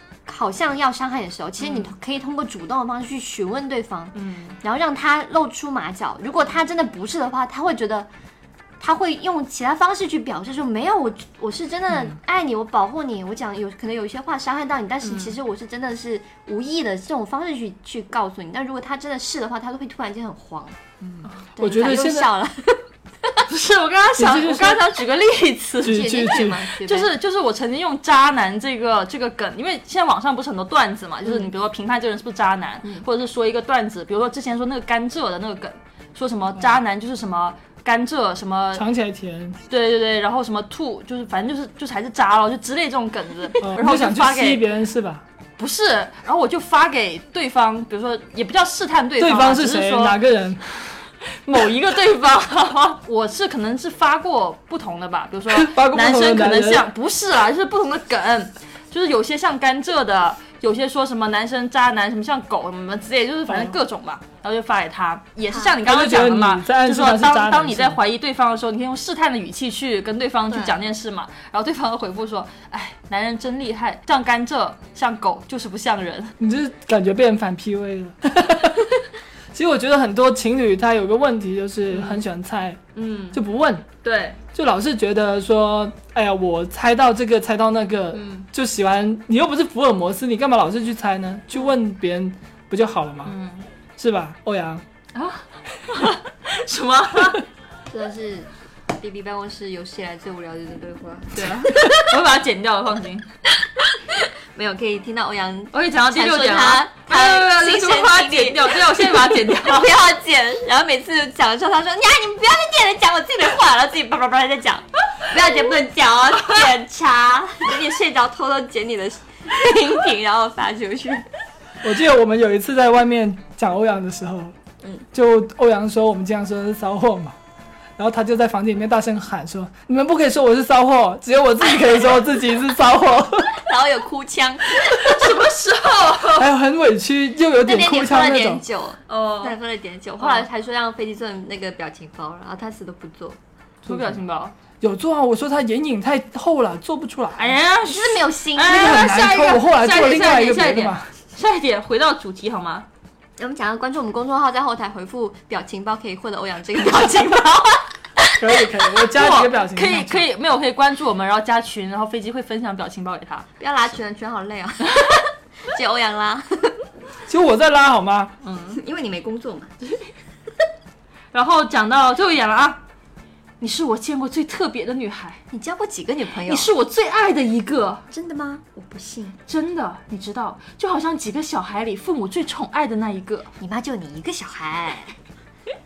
好像要伤害你的时候，其实你可以通过主动的方式去询问对方，嗯，然后让他露出马脚。如果他真的不是的话，他会觉得，他会用其他方式去表示说，没有我，我是真的爱你，我保护你，我讲有可能有一些话伤害到你，但是其实我是真的是无意的这种方式去去告诉你。但如果他真的是的话，他都会突然间很慌。嗯，我觉得又现在笑了，不是，我刚刚想，你这就我是刚刚想举个例 子，举举举例举嘛，举呗就是就是我曾经用渣男这个这个梗，因为现在网上不是很多段子嘛，就是嗯你比如说评判这个人是不是渣男，或者是说一个段子，比如说之前说那个甘蔗的那个梗，说什么嗯渣男就是什么甘蔗什么尝起来甜，对对对，然后什么吐，就是反正就是就是还是渣了，就之类这种梗子，呃然后你我就想去发吸给别人是吧？不是，然后我就发给对方，比如说也不叫试探对方对啊，方只是是谁？说哪个人？某一个对方， 我是可能是发过不同的吧，比如说 发过不同的男生可能男人像不是啊，就是不同的梗，就是有些像甘蔗的，有些说什么男生渣男什么像狗什么之类，就是反正各种吧，然后就发给他，也是像你刚刚讲的嘛，嗯他就就觉得你在暗示说他是渣当男当你在是吗怀疑对方的时候，你可以用试探的语气去跟对方去对讲这件事嘛，然后对方的回复说，哎，男人真厉害，像甘蔗像狗就是不像人，你这感觉被人反 PUA 了。 其实我觉得很多情侣他有个问题就是很喜欢猜， 嗯，就不问，对，就老是觉得说，哎呀，我猜到这个，猜到那个，嗯就喜欢你又不是福尔摩斯，你干嘛老是去猜呢？去问别人不就好了吗？嗯，是吧，欧阳？什么？ 真的是 B B 办公室有史以来最无聊的一段对话，对啊，我会把它剪掉的，放心。没有可以听到欧阳我可以讲到第六点阐吗述？没有他没有他没有，这亲个身我把它经历剪掉，对，我现在把它剪掉。 不要剪。然后每次讲的时候，他说：“你啊，你们不要再剪了，讲我自己的话。”然后自己叭叭叭在讲，不要剪，不能讲哦，检查。等 你睡着，偷偷剪你的音频，然后发出去。我记得我们有一次在外面讲欧阳的时候，嗯，就欧阳说我们经常说是骚货嘛，然后他就在房间里面大声喊说：“你们不可以说我是骚货，只有我自己可以说我自己是骚货。然后有哭腔，什么时候？”还有很委屈又有那哦点天你哭喝腔了那点种。酒，哦那，喝了点酒，后来还说让飞机做那个表情包，然后他死都不做，出表情包。有做啊，我说他眼影太厚了，做不出来。哎呀，只是没有心。哎那个很下难一抠，个我后来下一做个另外一个下一个别的嘛。下一点回到主题好吗？我们想要关注我们公众号，在后台回复“表情包”可以获得欧阳这个表情包。可以可以，我加几个表情可以上去可以，没有可以关注我们，然后加群，然后飞机会分享表情包给他。不要拉群了，群好累啊， 只有欧阳拉，其实我在拉好吗？ 因为你没工作嘛。然后讲到最后一点了啊，你是我见过最特别的女孩，你交过几个女朋友？你是我最爱的一个。真的吗？我不信，真的，你知道，就好像几个小孩里父母最宠爱的那一个。你妈就你一个 小孩，